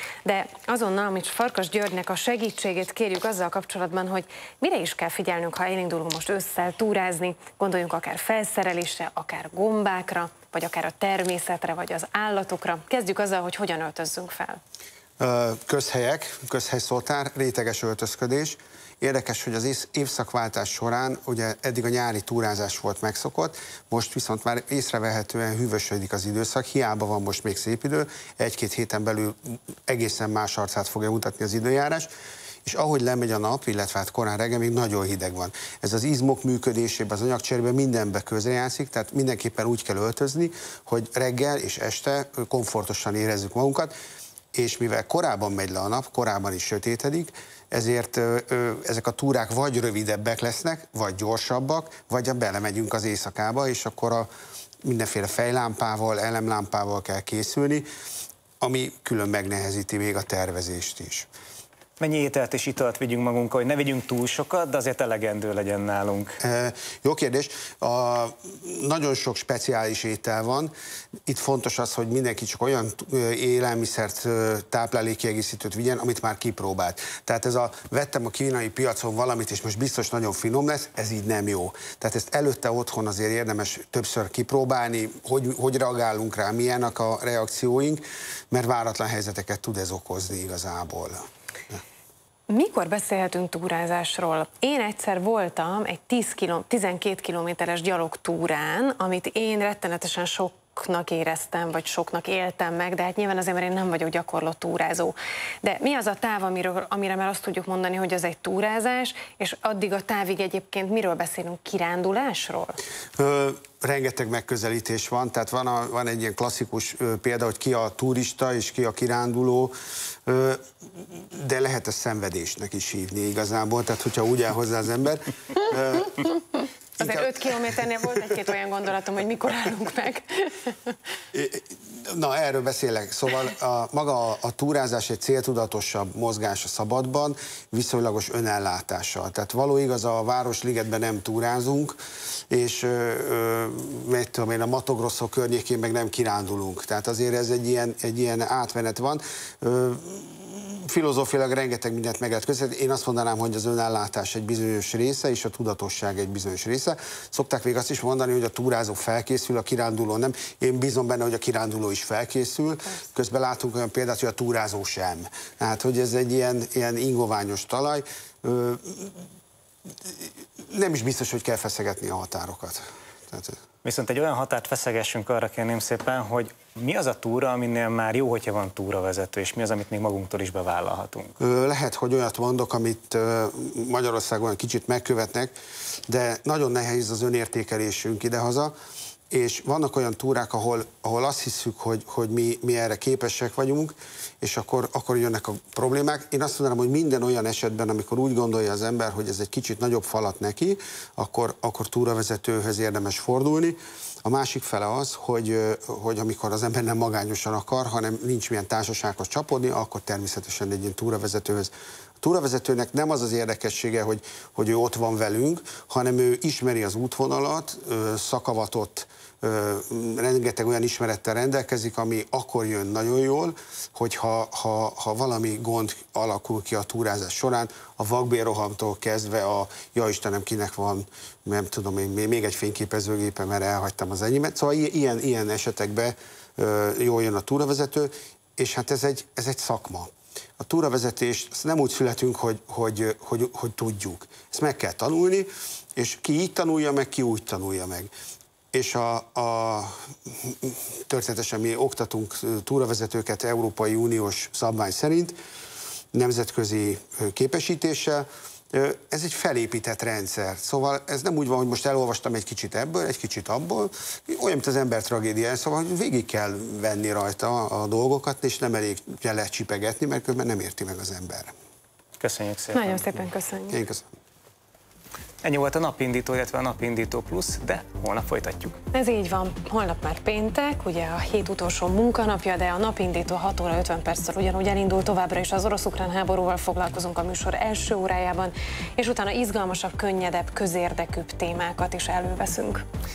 de azonnal, amit Farkas Györgynek a segítségét kérjük azzal kapcsolatban, hogy mire is kell figyelnünk, ha elindulunk most ősszel túrázni, gondoljunk akár felszerelésre, akár gombákra, vagy akár a természetre, vagy az állatokra. Kezdjük azzal, hogy hogyan öltözzünk fel. Közhelyek, közhelyszótár, réteges öltözködés. Érdekes, hogy az évszakváltás során ugye eddig a nyári túrázás volt megszokott, most viszont már észrevehetően hűvösödik az időszak, hiába van most még szép idő, egy-két héten belül egészen más arcát fogja mutatni az időjárás, és ahogy lemegy a nap, illetve hát korán reggel még nagyon hideg van. Ez az izmok működésében, az anyagcserében mindenbe közrejátszik, tehát mindenképpen úgy kell öltözni, hogy reggel és este komfortosan érezzük magunkat, és mivel korábban megy le a nap, korábban is sötétedik, ezért ö, ö, ezek a túrák vagy rövidebbek lesznek, vagy gyorsabbak, vagy a belemegyünk az éjszakába, és akkor a mindenféle fejlámpával, elemlámpával kell készülni, ami külön megnehezíti még a tervezést is mennyi ételt és italt vigyünk magunkkal, hogy ne vigyünk túl sokat, de azért elegendő legyen nálunk? E, jó kérdés. A, nagyon sok speciális étel van. Itt fontos az, hogy mindenki csak olyan élelmiszert, táplálékkiegészítőt vigyen, amit már kipróbált. Tehát ez a vettem a kínai piacon valamit, és most biztos nagyon finom lesz, ez így nem jó. Tehát ezt előtte otthon azért érdemes többször kipróbálni, hogy, hogy reagálunk rá, milyenek a reakcióink, mert váratlan helyzeteket tud ez okozni igazából. Mikor beszélhetünk túrázásról? Én egyszer voltam egy 10 km, 12 kilométeres gyalogtúrán, amit én rettenetesen sok soknak éreztem, vagy soknak éltem meg, de hát nyilván azért, mert én nem vagyok gyakorló túrázó. De mi az a táv, amiről, amire már azt tudjuk mondani, hogy az egy túrázás, és addig a távig egyébként miről beszélünk? Kirándulásról? Ö, rengeteg megközelítés van, tehát van, a, van egy ilyen klasszikus ö, példa, hogy ki a turista és ki a kiránduló, ö, de lehet ezt szenvedésnek is hívni igazából, tehát hogyha úgy áll hozzá az ember. Ö, Azért 5 kilométernél volt egy-két olyan gondolatom, hogy mikor állunk meg. Na, erről beszélek. Szóval a, maga a, a túrázás egy céltudatosabb mozgás a szabadban, viszonylagos önellátással. Tehát való igaz, a Városligetben nem túrázunk, és ö, mit tudom én, a Matogrosszó környékén meg nem kirándulunk. Tehát azért ez egy ilyen, egy ilyen átmenet van. Ö, filozófiailag rengeteg mindent meg lehet közvetni. Én azt mondanám, hogy az önellátás egy bizonyos része, és a tudatosság egy bizonyos része. Szokták még azt is mondani, hogy a túrázó felkészül, a kiránduló nem. Én bízom benne, hogy a kiránduló is felkészül. Közben látunk olyan példát, hogy a túrázó sem. Tehát, hogy ez egy ilyen, ilyen ingoványos talaj. Nem is biztos, hogy kell feszegetni a határokat. Tehát, Viszont egy olyan határt feszegessünk arra kérném szépen, hogy mi az a túra, aminél már jó, hogyha van túravezető, és mi az, amit még magunktól is bevállalhatunk? Lehet, hogy olyat mondok, amit Magyarországon kicsit megkövetnek, de nagyon nehéz az önértékelésünk idehaza, és vannak olyan túrák, ahol, ahol azt hiszük, hogy, hogy mi, mi erre képesek vagyunk, és akkor, akkor jönnek a problémák. Én azt mondanám, hogy minden olyan esetben, amikor úgy gondolja az ember, hogy ez egy kicsit nagyobb falat neki, akkor, akkor túravezetőhöz érdemes fordulni. A másik fele az, hogy, hogy amikor az ember nem magányosan akar, hanem nincs milyen társasághoz csapodni, akkor természetesen egy ilyen túravezetőhöz túravezetőnek nem az az érdekessége, hogy, hogy ő ott van velünk, hanem ő ismeri az útvonalat, szakavatott, rengeteg olyan ismerettel rendelkezik, ami akkor jön nagyon jól, hogyha ha, ha valami gond alakul ki a túrázás során, a vakbérrohamtól kezdve a ja Istenem, kinek van, nem tudom én, még egy fényképezőgépe, mert elhagytam az enyémet. Szóval ilyen, ilyen esetekben jól jön a túravezető, és hát ez egy, ez egy szakma. A túravezetés, nem úgy születünk, hogy, hogy, hogy, hogy tudjuk. Ezt meg kell tanulni, és ki így tanulja meg, ki úgy tanulja meg és a, a, történetesen mi oktatunk túravezetőket Európai Uniós szabvány szerint, nemzetközi képesítéssel, ez egy felépített rendszer. Szóval ez nem úgy van, hogy most elolvastam egy kicsit ebből, egy kicsit abból, olyan, mint az ember tragédiája, szóval hogy végig kell venni rajta a dolgokat, és nem elég kell lecsipegetni, mert közben nem érti meg az ember. Köszönjük szépen. Nagyon szépen köszönjük. Én köszönöm. Ennyi volt a napindító, illetve a napindító plusz, de holnap folytatjuk. Ez így van. Holnap már péntek, ugye a hét utolsó munkanapja, de a napindító 6 óra 50 perccel ugyanúgy elindul továbbra is az orosz-ukrán háborúval foglalkozunk a műsor első órájában, és utána izgalmasabb, könnyedebb, közérdekűbb témákat is előveszünk.